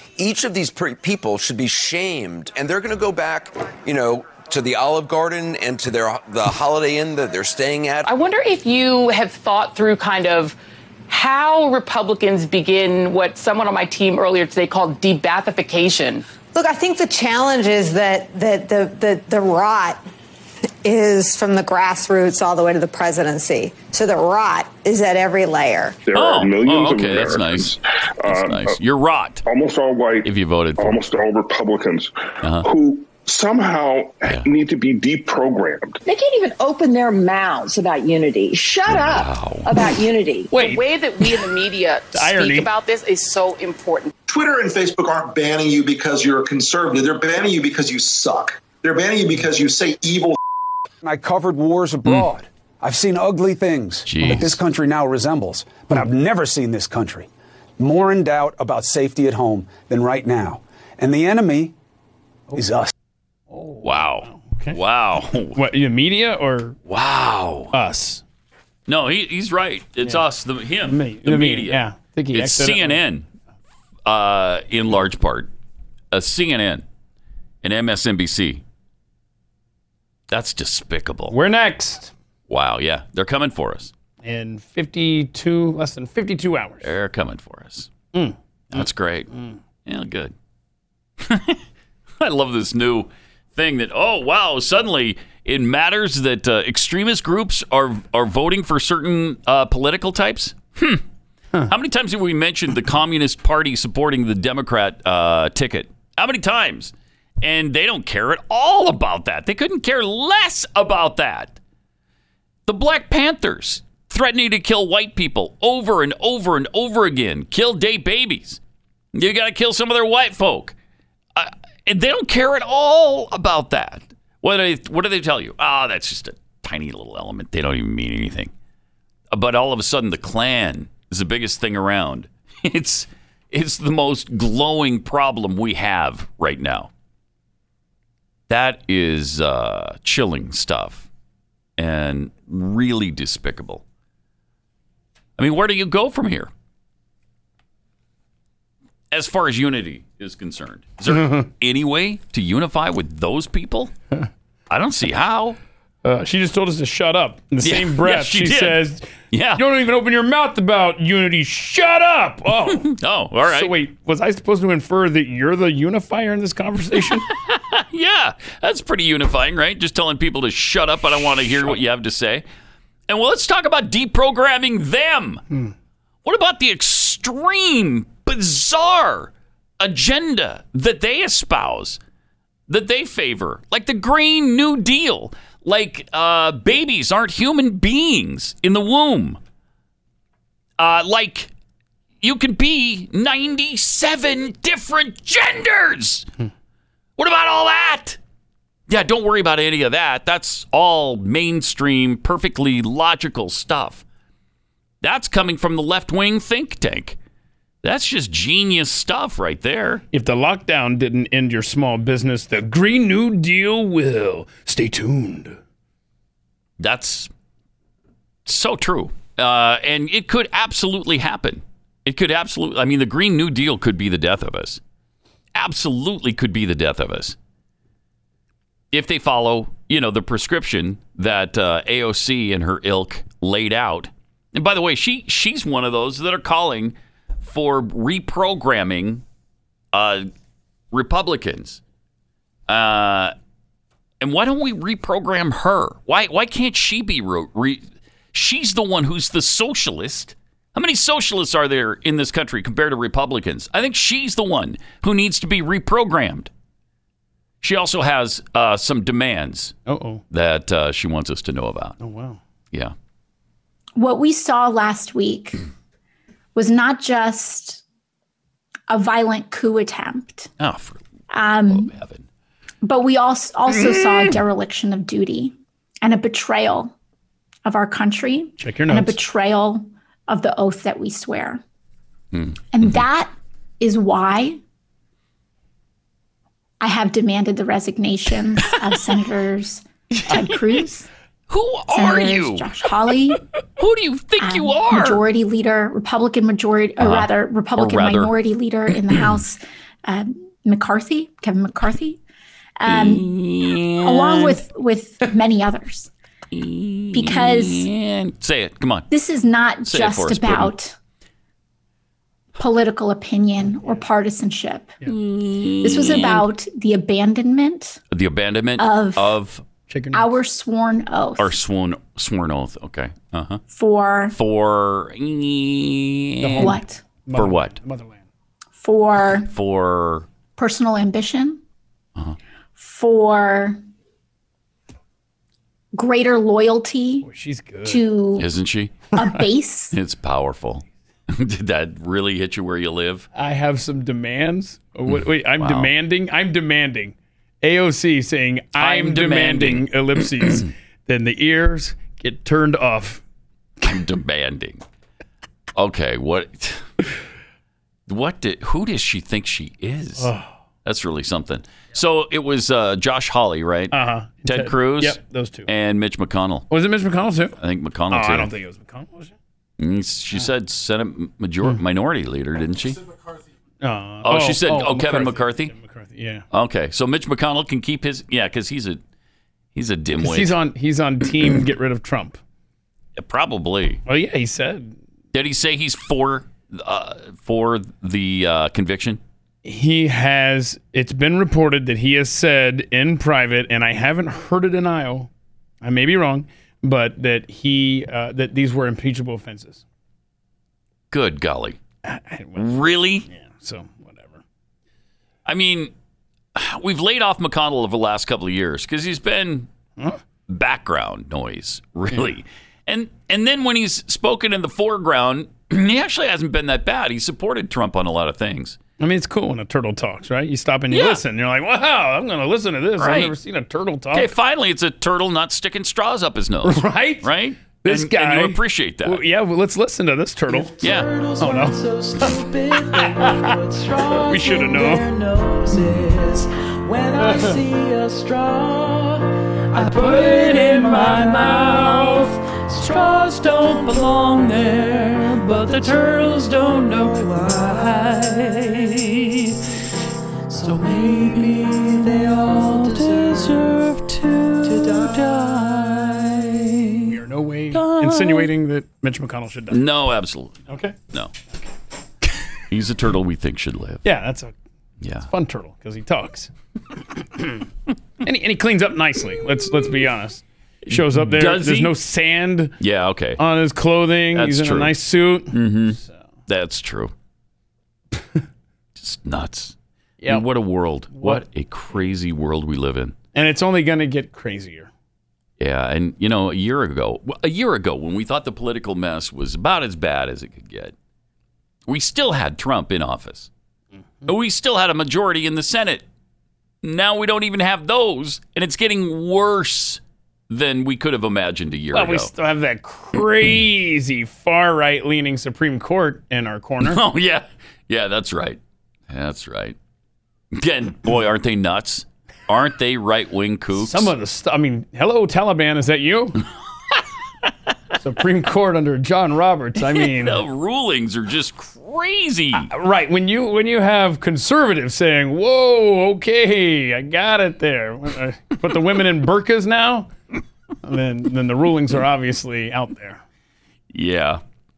Each of these pre- people should be shamed, and they're going to go back, you know, to the Olive Garden and to their the Holiday Inn that they're staying at. I wonder if you have thought through kind of how Republicans begin what someone on my team earlier today called debathification. Look, I think the challenge is that that the the, the rot is from the grassroots all the way to the presidency. So the rot is at every layer. There Oh, are millions oh, okay, of that's Americans. nice. That's uh, nice. You're rot. Almost all white. If you voted for almost all Republicans who somehow need to be deprogrammed. They can't even open their mouths about unity. Shut up about unity. The way that we in the media irony. speak about this is so important. Twitter and Facebook aren't banning you because you're a conservative. They're banning you because you suck. They're banning you because you say evil. I covered wars abroad. I've seen ugly things that this country now resembles, but I've never seen this country more in doubt about safety at home than right now. And the enemy is us. Wow. Wow. What, you media or wow us? No, he, he's right. It's us, the him, Me- the the media, media. yeah. I think he it's CNN, accidentally- uh, in large part, a CNN, and MSNBC. That's despicable. We're next Wow. Yeah, they're coming for us. in 52, less than 52 hours. They're coming for us. Mm. That's great. Yeah, good. I love this new thing that oh wow suddenly it matters that uh, extremist groups are are voting for certain uh, political types. Hmm. How many times have we mentioned the Communist Party supporting the Democrat uh, ticket? How many times? And they don't care at all about that. They couldn't care less about that the Black Panthers threatening to kill white people over and over and over again, kill day babies. You got to kill some of their white folk. Uh, and they don't care at all about that. What do they, what do they tell you? Ah, that's just a tiny little element. They don't even mean anything. Uh, But all of a sudden, the Klan is the biggest thing around. It's it's the most glowing problem we have right now. That is uh, chilling stuff and really despicable. I mean, where do you go from here? As far as unity is concerned, is there any way to unify with those people? I don't see how. Uh, she just told us to shut up. In the Yeah, same breath, yeah, she she, did. says, "Yeah, you don't even open your mouth about unity. Shut up!" Oh, oh, all right. So wait, was I supposed to infer that you're the unifier in this conversation? yeah, that's pretty unifying, right? Just telling people to shut up. I don't want to hear what you have to say. And well, let's talk about deprogramming them. What about the extreme, bizarre agenda that they espouse, that they favor, like the Green New Deal, like uh, babies aren't human beings in the womb, uh, like you could be 97 different genders. What about all that? Yeah, don't worry about any of that. That's all mainstream, perfectly logical stuff. That's coming from the left wing think tank. That's just genius stuff right there. If the lockdown didn't end your small business, the Green New Deal will. Stay tuned. That's so true. Uh, and it could absolutely happen. It could absolutely, I mean, the Green New Deal could be the death of us. Absolutely could be the death of us. If they follow, you know, the prescription that uh, AOC and her ilk laid out. And by the way, she she's one of those that are calling for reprogramming uh, Republicans. Uh, and why don't we reprogram her? Why why can't she be re- re- she's the one who's the socialist? How many socialists are there in this country compared to Republicans? I think she's the one who needs to be reprogrammed. She also has uh, some demands Uh-oh. that uh, she wants us to know about. Oh, wow. Yeah. what we saw last week was not just a violent coup attempt, Oh, for, um, but we also, also saw a dereliction of duty and a betrayal of our country Check your and a notes. betrayal of the oath that we swear. Hmm. And that is why I have demanded the resignation of Senators Ted Cruz. Who are you? Josh Hawley. Um, Who do you think you are? Majority leader, Republican majority, or Uh-huh. rather, Or Republican rather. minority leader in the House, um, McCarthy, Kevin McCarthy, um, along with with many others. Because say it. Come on. this is not Say it just for us, Putin. about political opinion or partisanship. This Mm. was about the abandonment The abandonment Of- of our sworn oath our sworn sworn oath. Okay. Uh huh. for For home- What? For what? for For personal ambition, for greater loyalty she's good. to isn't she? a base. It's powerful. Did that really hit you where you live? I have some demands. Oh, wait, wait, I'm Wow. demanding. I'm demanding. AOC saying, I'm, I'm demanding, demanding." ellipses. then the ears get turned off. I'm demanding. Okay, what? What did? Who does she think she is? Oh. That's really something. So it was uh, Josh Hawley, right? Uh huh. Ted, Uh-huh. Ted- Cruz. yep, those two. And Mitch McConnell. Was it Mitch McConnell too? I think Oh, McConnell too. I don't think it was McConnell. Was it? Mm, She said Senate Hmm. major- minority leader, didn't she? Uh, Oh, she said, "Oh, Kevin McCarthy." Yeah. Okay, so Mitch McConnell can keep his yeah, because he's a he's a 'Cause dimwit. He's on. He's on team. get rid of Trump. probably. Oh yeah, he said Did he say he's for uh, for the uh, conviction? he has. It's been reported that he has said in private, and I haven't heard a denial. I may be wrong, but that he uh, that these were impeachable offenses. Good golly, really? Yeah. So whatever. I mean, we've laid off McConnell over the last couple of years because he's been background noise, really. And and then when he's spoken in the foreground, he actually hasn't been that bad. He supported Trump on a lot of things. I mean, it's cool when a turtle talks, right? You stop and you Yeah. listen. You're like, wow, I'm going to listen to this. Right. I've never seen a turtle talk. Okay, finally, it's a turtle not sticking straws up his nose. Right? Right? This and, guy- And you appreciate that. Well, yeah, well, let's listen to this turtle. yeah. Oh no. We shoulda known. When I see a straw, I put it in my mouth. Straws don't belong there, but the turtles don't know why. So maybe they all deserve to, die. You're no way insinuating that Mitch McConnell should die. No, absolutely. Mm. Okay. No. He's a turtle we think should live. Yeah, that's a Yeah. fun turtle because he talks. and, he, and he cleans up nicely. Let's let's be honest. He shows up there. Does There's he? no sand Yeah, okay. on his clothing. That's He's in true. a nice suit. Mm-hmm. That's true. Just nuts. Yeah. What a world. What- What a crazy world we live in. And it's only going to get crazier. Yeah, and you know, a year ago, a year ago, when we thought the political mess was about as bad as it could get, Mm-hmm. we still had Trump in office. And We still had a majority in the Senate. Now we don't even have those, and it's getting worse than we could have imagined a year Well, ago. we still have that crazy far right leaning Supreme Court in our corner. Oh yeah, yeah, that's right. That's right. Again, boy, aren't they nuts? Aren't they right wing kooks? Some of the stuff. I mean, hello Taliban, is that you? Supreme Court under John Roberts. I mean, the rulings are just crazy. right when you when you have conservatives saying, "Whoa, okay, I got it there," uh, put the women in burqas now, then then the rulings are obviously out there. Yeah.